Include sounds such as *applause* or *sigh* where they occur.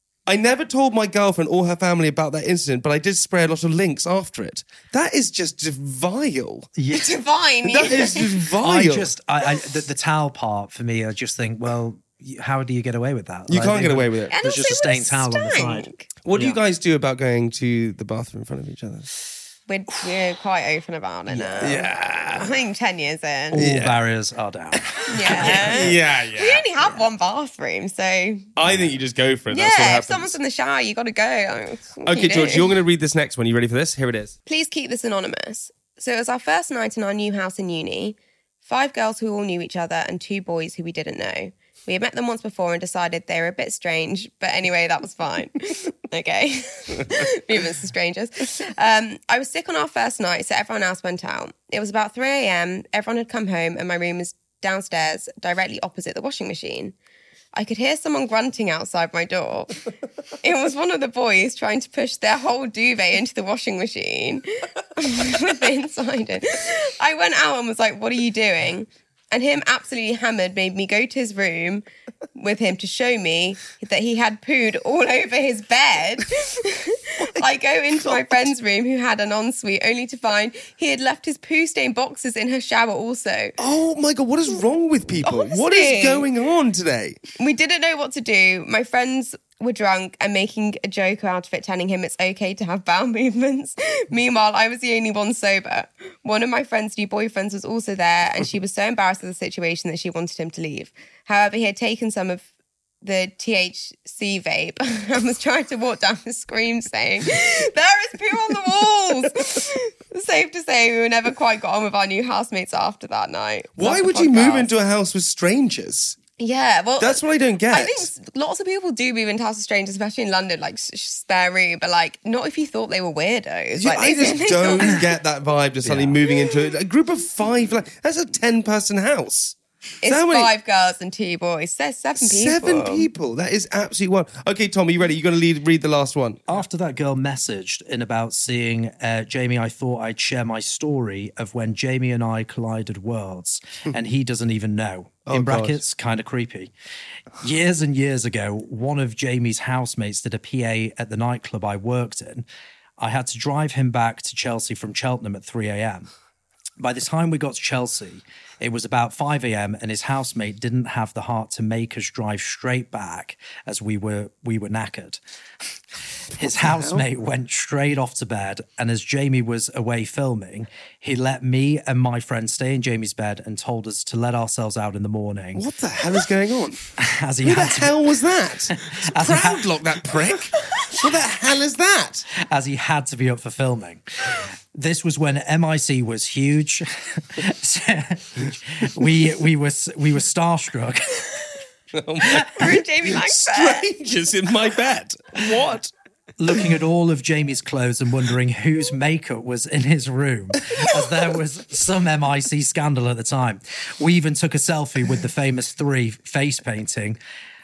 I never told my girlfriend or her family about that incident, but I did spray a lot of links after it. That is just vile. Yes. Divine. *laughs* That is just vile. I just, I, I the, the towel part for me, I just think, well, y- how do you get away with that? You can't get away with it. *laughs* And There's just a also it stained towel on the stank. side. what do you Yeah. guys do about going to the bathroom in front of each other? We're, we're quite open about it now. Yeah. I think 10 years in. All barriers are down. Yeah. *laughs* Yeah, We only have one bathroom, so I think you just go for it. That's what yeah. If happens. someone's in the shower, you got to go. Like, what can Okay, you do? George, you're going to read this next one. You ready for this? Here it is. Please keep this anonymous. So it was our first night in our new house in uni. Five girls who all knew each other and two boys who we didn't know. We had met them once before and decided they were a bit strange, but anyway, that was fine. okay. *laughs* Movements to strangers. Um, I was sick on our first night, so everyone else went out. It was about 3 a.m. Everyone had come home, and my room was downstairs, directly opposite the washing machine. I could hear someone grunting outside my door. it was one of the boys trying to push their whole duvet into the washing machine *laughs* with the inside it. I went out and was like, What are you doing? And him absolutely hammered made me go to his room with him to show me that he had pooed all over his bed. I go into my friend's room who had an ensuite only to find he had left his poo stained boxes in her shower also. Oh my god, what is wrong with people? What Honestly. is going on today? We didn't know what to do. My friends were drunk and making a joke out of it, telling him it's okay to have bowel *laughs* movements. Meanwhile, I was the only one sober. One of my friend's new boyfriends was also there, and she was so embarrassed of the situation that she wanted him to leave. However, he had taken some of the THC vape *laughs* and was trying to walk down the scream saying, There is poo on the walls. *laughs* Safe to say, we never quite got on with our new housemates after that night. Why Love the would you move podcast. into a house with strangers? Yeah, well, That's what I don't get. I think s- lots of people do move into houses strange, especially in London, like s- spare room, but like not if you thought they were weirdos. Yeah, like, I they- just they don't thought- get that vibe. Just suddenly moving into it. a group of five. Like that's a ten-person house. It's How many- five girls and two boys. There's seven people. Seven people. That is absolutely wild. Okay, Tom, are you ready? You're going to lead, read the last one. After that girl messaged in about seeing uh, Jamie, I thought I'd share my story of when Jamie and I collided worlds, and he doesn't even know. God. in brackets, kind of creepy. Years and years ago, one of Jamie's housemates did a PA at the nightclub I worked in. I had to drive him back to Chelsea from Cheltenham at 3 a.m. By the time we got to Chelsea, it was about 5 a.m. and his housemate didn't have the heart to make us drive straight back as we were we were knackered. His housemate went straight off to bed, and as Jamie was away filming, he let me and my friend stay in Jamie's bed and told us to let ourselves out in the morning. What the hell is going on? As he Who the had to, hell was that? Proudlock, that prick. What the hell is *laughs* that? as he had to be up for filming. This was when MIC was huge. *laughs* we we were we were starstruck. Jamie Langford. Strangers in my bed. What? looking at all of Jamie's clothes and wondering whose makeup was in his room, as there was some MIC scandal at the time. We even took a selfie with the famous three face painting.